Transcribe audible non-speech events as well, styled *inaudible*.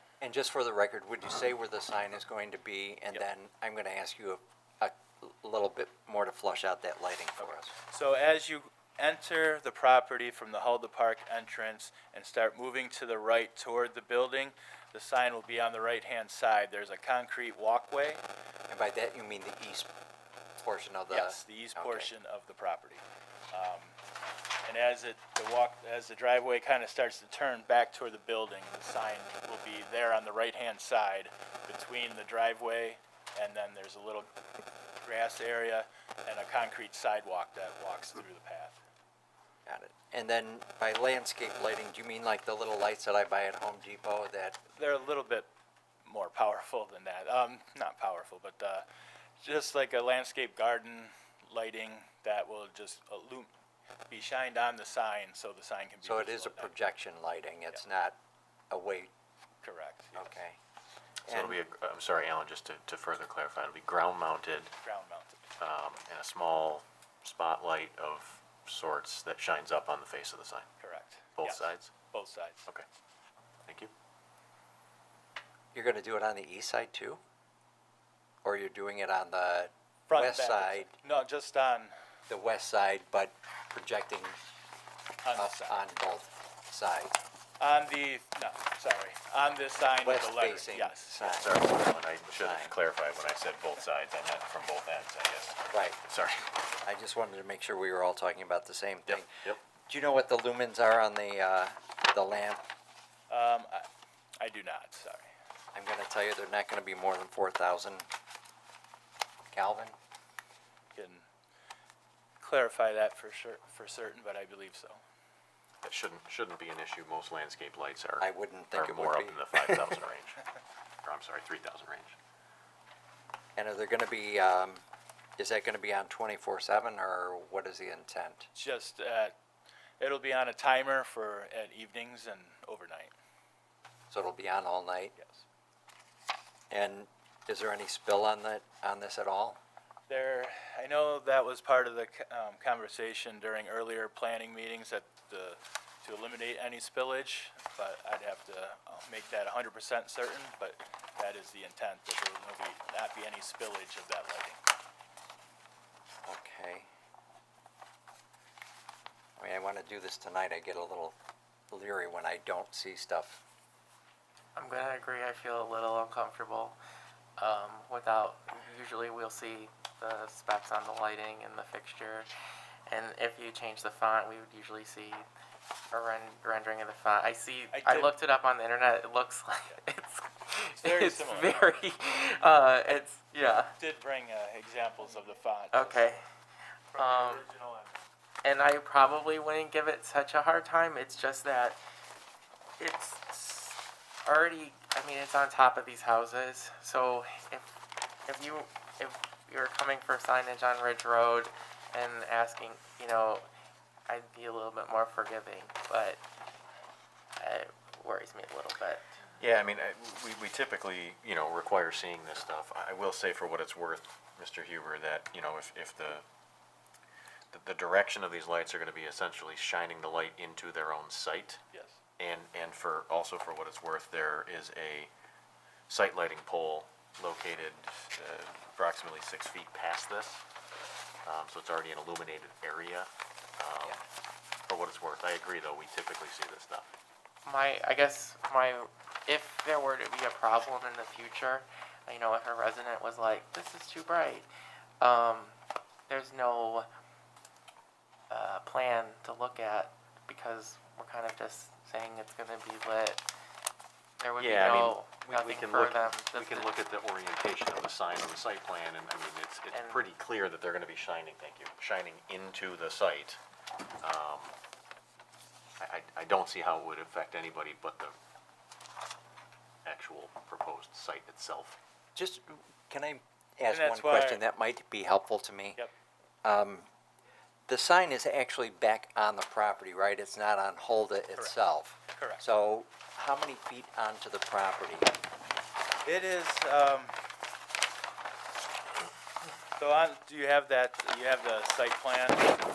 And just for the record, would you say where the sign is going to be? And Yep. then I'm going to ask you a, a little bit more to flush out that lighting for us. So as you enter the property from the Hulda Park entrance and start moving to the right toward the building, the sign will be on the right-hand side. There's a concrete walkway. And by that, you mean the east portion of the? Yes, the east Okay. portion of the property. Um, And as it, the walk, as the driveway kind of starts to turn back toward the building, the sign will be there on the right-hand side between the driveway, and then there's a little grass area and a concrete sidewalk that walks through the path. Got it. And then by landscape lighting, do you mean like the little lights that I buy at Home Depot that, They're a little bit more powerful than that. Um, not powerful, but, uh, just like a landscape garden lighting that will just illum, be shined on the sign so the sign can be so it visible is a at night. projection lighting, it's not a way, Correct. yes. okay? So And it'll be, a- I'm sorry, Alan, just to, to further clarify, it'll be ground mounted, Ground mounted. um, and a small spotlight of sorts that shines up on the face of the sign, Correct. both Yes, sides? Both sides. Okay, thank you. you're going to do it on the east side too? Or you're doing it on the Front west and back. side, No, just on the west side, but projecting on the up on side. both sides? On the no, sorry, on this sign with West the letter. facing Yes. sign, Sorry, Alan, I should Fine. have clarified when I said both sides, I meant from both ends, I guess. right. Sorry. I just wanted to make sure we were all talking about the same thing. Yep. Do you know what the lumens are on the, uh, the lamp? Um, I, I do not. Sorry. I'm gonna tell you, they're not gonna be more than four thousand Kelvin. Can clarify that for sure for certain, but I believe so. That shouldn't, shouldn't be an issue, most landscape lights are, I wouldn't think are it more would up be. in the five thousand *laughs* range, or I'm sorry, three thousand range. And are they gonna be, um, is that gonna be on twenty-four seven, or what is the intent? Just uh, it'll be on a timer for at evenings and overnight. So it'll be on all night? Yes. And is there any spill on that, on this at all? There, I know that was part of the c- um, conversation during earlier planning meetings that the, to eliminate any spillage, but I'd have to uh, make that hundred percent certain, but that is the intent, that there will be, not be any spillage of that lighting. Okay. I mean, I wanna do this tonight, I get a little leery when I don't see stuff. I'm gonna agree. I feel a little uncomfortable um, without. Usually, we'll see the specs on the lighting and the fixture, and if you change the font, we would usually see a ren- rendering of the font. I see. I I, did- looked it up on the internet. It looks *laughs* like it's. It's very similar. very, *laughs* uh, it's yeah. Did bring uh, examples of the font. Okay. from the um, original and- and I probably wouldn't give it such a hard time. It's just that it's already. I mean, it's on top of these houses. So if if you if you're coming for signage on Ridge Road and asking, you know, I'd be a little bit more forgiving, but it worries me a little bit. Yeah, I mean, I- we, we typically, you know, require seeing this stuff. I I will say for what it's worth, Mr. Huber, that, you know, if, if the, the, the direction of these lights are gonna be essentially shining the light into their own site. Yes, And, and for, also for what it's worth, there is a site lighting pole located uh, approximately six feet past this. Um, so it's already an illuminated area. Um, Yeah. for what it's worth, I agree though, we typically see this stuff. my I guess my if there were to be a problem in the future, you know, if a resident was like, "This is too bright," um, there's no uh, plan to look at because we're kind of just saying it's going to be lit. There would Yeah, be I mean, no we- nothing We can for look, them. we can look at the orientation of the sign on the site plan, and I mean, it's, it's And- pretty clear that they're gonna be shining, thank you, shining into the site. Um, I, I, I don't see how it would affect anybody but the actual proposed site itself. Just, can I ask one And that's why- question that might be helpful to me? Um, yep, The sign is actually back on the property, right? It's not on Holda itself. correct. So how many feet onto the property? It is, um, so on, do you have that, you have the site plan